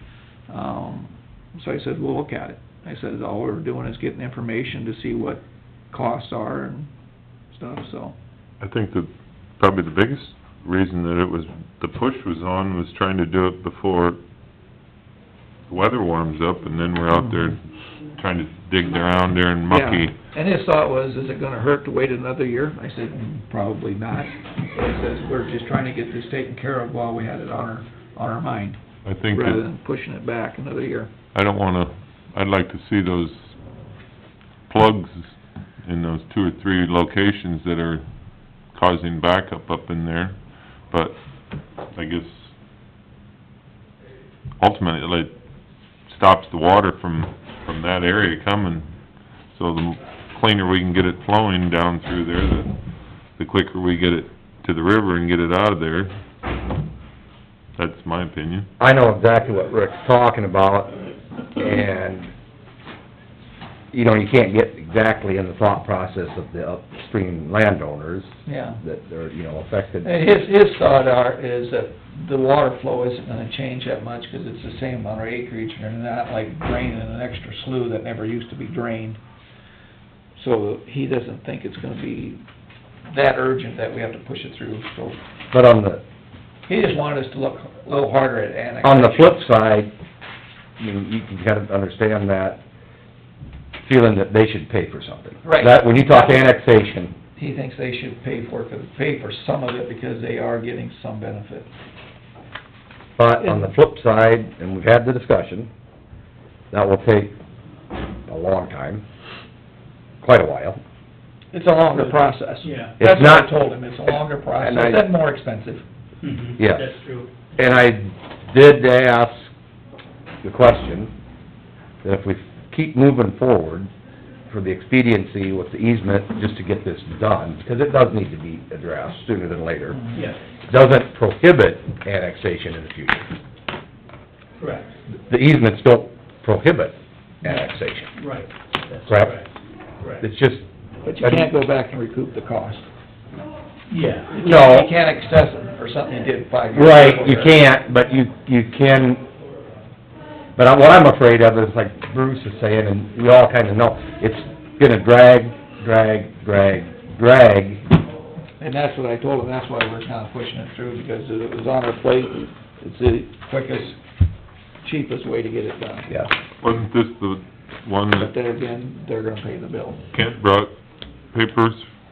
Um, so I said, we'll look at it. I said, all we're doing is getting information to see what costs are and stuff, so. I think that probably the biggest reason that it was, the push was on was trying to do it before the weather warms up and then we're out there trying to dig around there and mucky. Yeah. And his thought was, is it gonna hurt to wait another year? I said, probably not. He says, we're just trying to get this taken care of while we had it on our, on our mind, I think rather that, than pushing it back another year. I don't wanna, I'd like to see those plugs in those two or three locations that are causing backup up in there, but I guess ultimately it stops the water from, from that area coming. So the cleaner we can get it flowing down through there, the, the quicker we get it to the river and get it out of there. That's my opinion. I know exactly what Rick's talking about, and, you know, you can't get exactly in the thought process of the upstream landowners Yeah. that are, you know, affected. And his, his thought are, is that the water flow isn't gonna change that much, 'cause it's the same amount of acreage, and they're not like draining an extra slough that never used to be drained. So he doesn't think it's gonna be that urgent that we have to push it through, so But on the, he just wanted us to look a little harder at annexation. on the flip side, you, you can kind of understand that feeling that they should pay for something. Right. That, when you talk annexation, He thinks they should pay for, it, pay for some of it, because they are getting some benefit. but on the flip side, and we've had the discussion, that will take a long time, quite a while. It's a longer process. Yeah. It's That's what I not- told him, it's a longer process, And I- and more expensive. Mhm. Yeah. That's true. And I did ask the question, that if we keep moving forward for the expediency with the easement, just to get this done, because it does need to be addressed sooner than later, Yeah, doesn't prohibit annexation in the future. correct, The easements don't prohibit annexation. right. That's Correct. Correct, It's just, But you can't go back and recoup the cost. yeah. no, You can't access it for something you did five years ago. right, you can't, but you, you can, but I- what I'm afraid of is like Bruce is saying, and we all kinda know, it's gonna drag, drag, drag, drag, And that's what I told him, that's why we're kinda pushing it through, because it was on our plate, it's the quickest, cheapest way to get it done. yeah. Wasn't this the one that But then again, they're gonna pay the bill. Kent brought papers